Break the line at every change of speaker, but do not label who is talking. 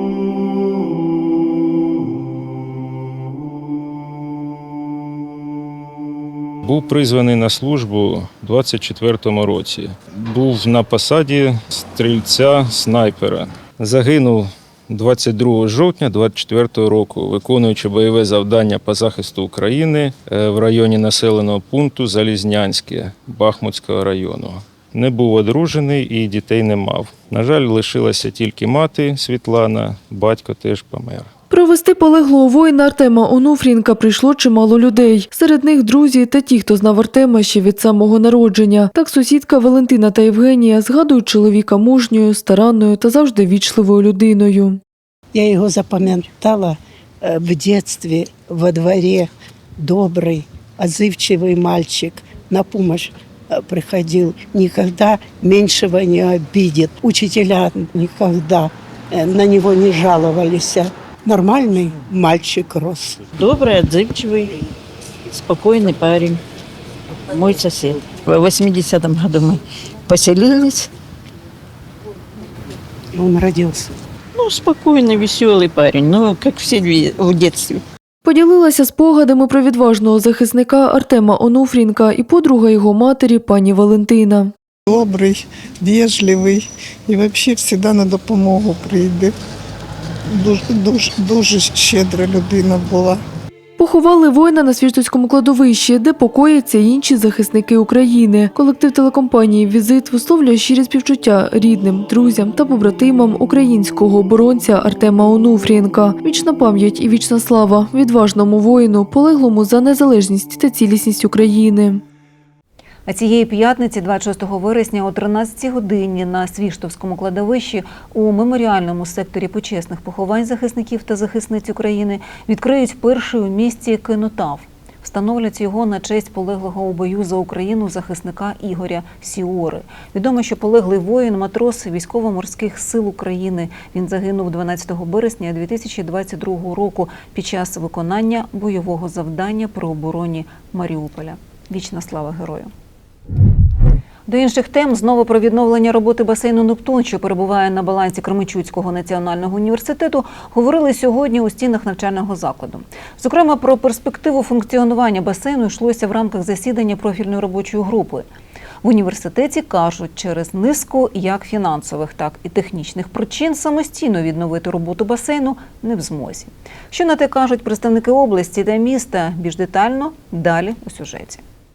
Був призваний на службу у 24-му році. Був на посаді стрільця снайпера. Загинув 22 жовтня 24 року, виконуючи бойове завдання по захисту України е, в районі населеного пункту Залізнянське Бахмутського району. Не був одружений і дітей не мав. На жаль, лишилася тільки мати Світлана, батько теж помер.
Провести полеглого воїна Артема Онуфрінка прийшло чимало людей. Серед них друзі та ті, хто знав Артема ще від самого народження. Так сусідка Валентина та Євгенія згадують чоловіка мужньою, старанною та завжди вічливою людиною.
Я його запам'ятала е, в дитинстві, во дворі. Добрий, озивчивий мальчик на помощь е, приходив. Ніколи меншого не обидит. Учителя ніколи е, на нього не жалувалися. Нормальний мальчик рос.
Добрый, отзывчивый, спокійний парень. Мой сосед. В 80-м году мы поселились.
Він родился.
Ну, спокійний, веселий парень. Ну, як всі в детстве.
Поділилася спогадами про відважного захисника Артема Онуфрінка і подруга його матері пані Валентина.
Добрий, вежливий і взагалі завжди на допомогу прийде. Дуже, дуже, дуже щедра людина була.
Поховали воїна на Свіждоцькому кладовищі, де покояться інші захисники України. Колектив телекомпанії Візит висловлює щирі співчуття рідним, друзям та побратимам українського оборонця Артема Онуфрієнка. Вічна пам'ять і вічна слава відважному воїну, полеглому за незалежність та цілісність України.
А цієї п'ятниці, 26 вересня, о 13 годині на Свіштовському кладовищі у меморіальному секторі почесних поховань захисників та захисниць України відкриють перший у місті кинотав. Встановлять його на честь полеглого у бою за Україну захисника Ігоря Сіори. Відомо, що полеглий воїн, матрос військово-морських сил України. Він загинув 12 березня 2022 року під час виконання бойового завдання при обороні Маріуполя. Вічна слава герою! До інших тем знову про відновлення роботи басейну Нептун, що перебуває на балансі Кременчуцького національного університету, говорили сьогодні у стінах навчального закладу. Зокрема, про перспективу функціонування басейну йшлося в рамках засідання профільної робочої групи. В університеті кажуть, через низку як фінансових, так і технічних причин самостійно відновити роботу басейну не в змозі. Що на те кажуть представники області та міста більш детально далі у сюжеті.